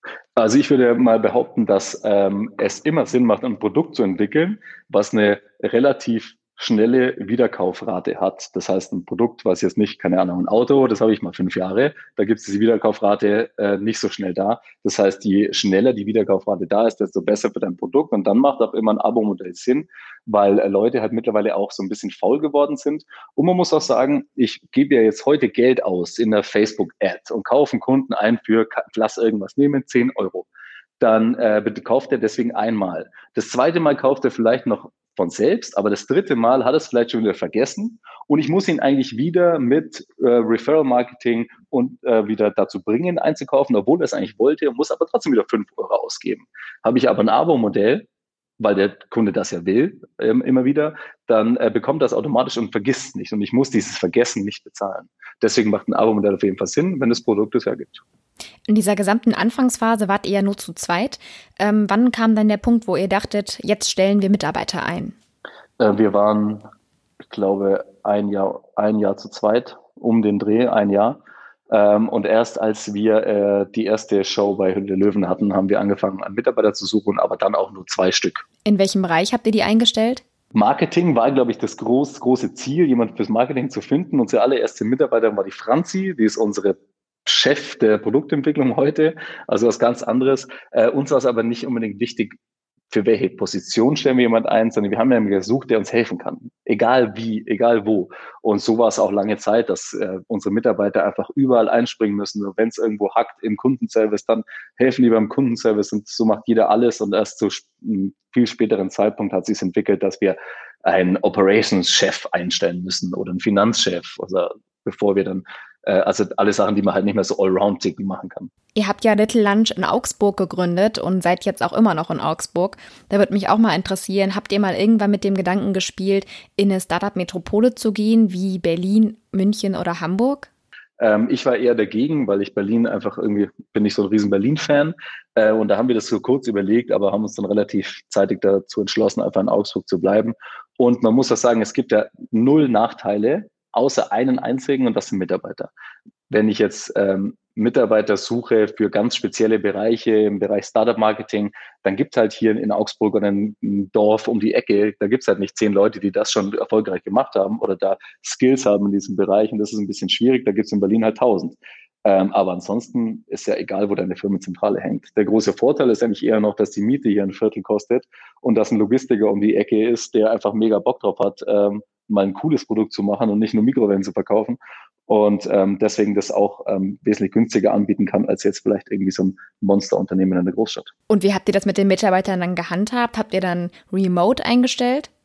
Also ich würde mal behaupten, dass ähm, es immer Sinn macht, ein Produkt zu entwickeln, was eine relativ schnelle Wiederkaufrate hat. Das heißt, ein Produkt, was jetzt nicht, keine Ahnung, ein Auto, das habe ich mal fünf Jahre, da gibt es diese Wiederkaufrate äh, nicht so schnell da. Das heißt, je schneller die Wiederkaufrate da ist, desto besser für dein Produkt. Und dann macht auch immer ein Abo-Modell Sinn, weil äh, Leute halt mittlerweile auch so ein bisschen faul geworden sind. Und man muss auch sagen, ich gebe ja jetzt heute Geld aus in der Facebook-Ad und kaufe einen Kunden ein für, lass irgendwas nehmen, 10 Euro dann äh, kauft er deswegen einmal. Das zweite Mal kauft er vielleicht noch von selbst, aber das dritte Mal hat es vielleicht schon wieder vergessen und ich muss ihn eigentlich wieder mit äh, Referral Marketing und äh, wieder dazu bringen, einzukaufen, obwohl er es eigentlich wollte, muss aber trotzdem wieder fünf Euro ausgeben. Habe ich aber ein Abo-Modell, weil der Kunde das ja will, ähm, immer wieder, dann äh, bekommt das automatisch und vergisst nicht und ich muss dieses Vergessen nicht bezahlen. Deswegen macht ein Abo-Modell auf jeden Fall Sinn, wenn das Produkt es hergibt. In dieser gesamten Anfangsphase wart ihr ja nur zu zweit. Ähm, wann kam dann der Punkt, wo ihr dachtet, jetzt stellen wir Mitarbeiter ein? Äh, wir waren, ich glaube, ein Jahr, ein Jahr zu zweit, um den Dreh, ein Jahr. Ähm, und erst als wir äh, die erste Show bei Hülle Löwen hatten, haben wir angefangen, einen Mitarbeiter zu suchen, aber dann auch nur zwei Stück. In welchem Bereich habt ihr die eingestellt? Marketing war, glaube ich, das groß, große Ziel, jemand fürs Marketing zu finden. Unsere allererste Mitarbeiterin war die Franzi, die ist unsere Chef der Produktentwicklung heute, also was ganz anderes. Äh, uns war es aber nicht unbedingt wichtig, für welche Position stellen wir jemand ein, sondern wir haben ja gesucht, der uns helfen kann. Egal wie, egal wo. Und so war es auch lange Zeit, dass äh, unsere Mitarbeiter einfach überall einspringen müssen. Wenn es irgendwo hackt im Kundenservice, dann helfen die beim Kundenservice und so macht jeder alles. Und erst zu einem viel späteren Zeitpunkt hat sich entwickelt, dass wir einen Operations-Chef einstellen müssen oder einen Finanzchef, also bevor wir dann also alle Sachen, die man halt nicht mehr so allround-ticken machen kann. Ihr habt ja Little Lunch in Augsburg gegründet und seid jetzt auch immer noch in Augsburg. Da würde mich auch mal interessieren, habt ihr mal irgendwann mit dem Gedanken gespielt, in eine Startup-Metropole zu gehen, wie Berlin, München oder Hamburg? Ähm, ich war eher dagegen, weil ich Berlin einfach irgendwie, bin nicht so ein riesen Berlin-Fan. Äh, und da haben wir das so kurz überlegt, aber haben uns dann relativ zeitig dazu entschlossen, einfach in Augsburg zu bleiben. Und man muss auch sagen, es gibt ja null Nachteile, außer einen einzigen, und das sind Mitarbeiter. Wenn ich jetzt ähm, Mitarbeiter suche für ganz spezielle Bereiche im Bereich Startup Marketing, dann gibt es halt hier in Augsburg oder ein Dorf um die Ecke, da gibt es halt nicht zehn Leute, die das schon erfolgreich gemacht haben oder da Skills haben in diesem Bereich. Und das ist ein bisschen schwierig. Da gibt es in Berlin halt tausend. Ähm, aber ansonsten ist ja egal, wo deine Firmenzentrale hängt. Der große Vorteil ist eigentlich eher noch, dass die Miete hier ein Viertel kostet und dass ein Logistiker um die Ecke ist, der einfach mega Bock drauf hat, ähm, mal ein cooles Produkt zu machen und nicht nur Mikrowellen zu verkaufen und ähm, deswegen das auch ähm, wesentlich günstiger anbieten kann als jetzt vielleicht irgendwie so ein Monsterunternehmen in der Großstadt. Und wie habt ihr das mit den Mitarbeitern dann gehandhabt? Habt ihr dann Remote eingestellt?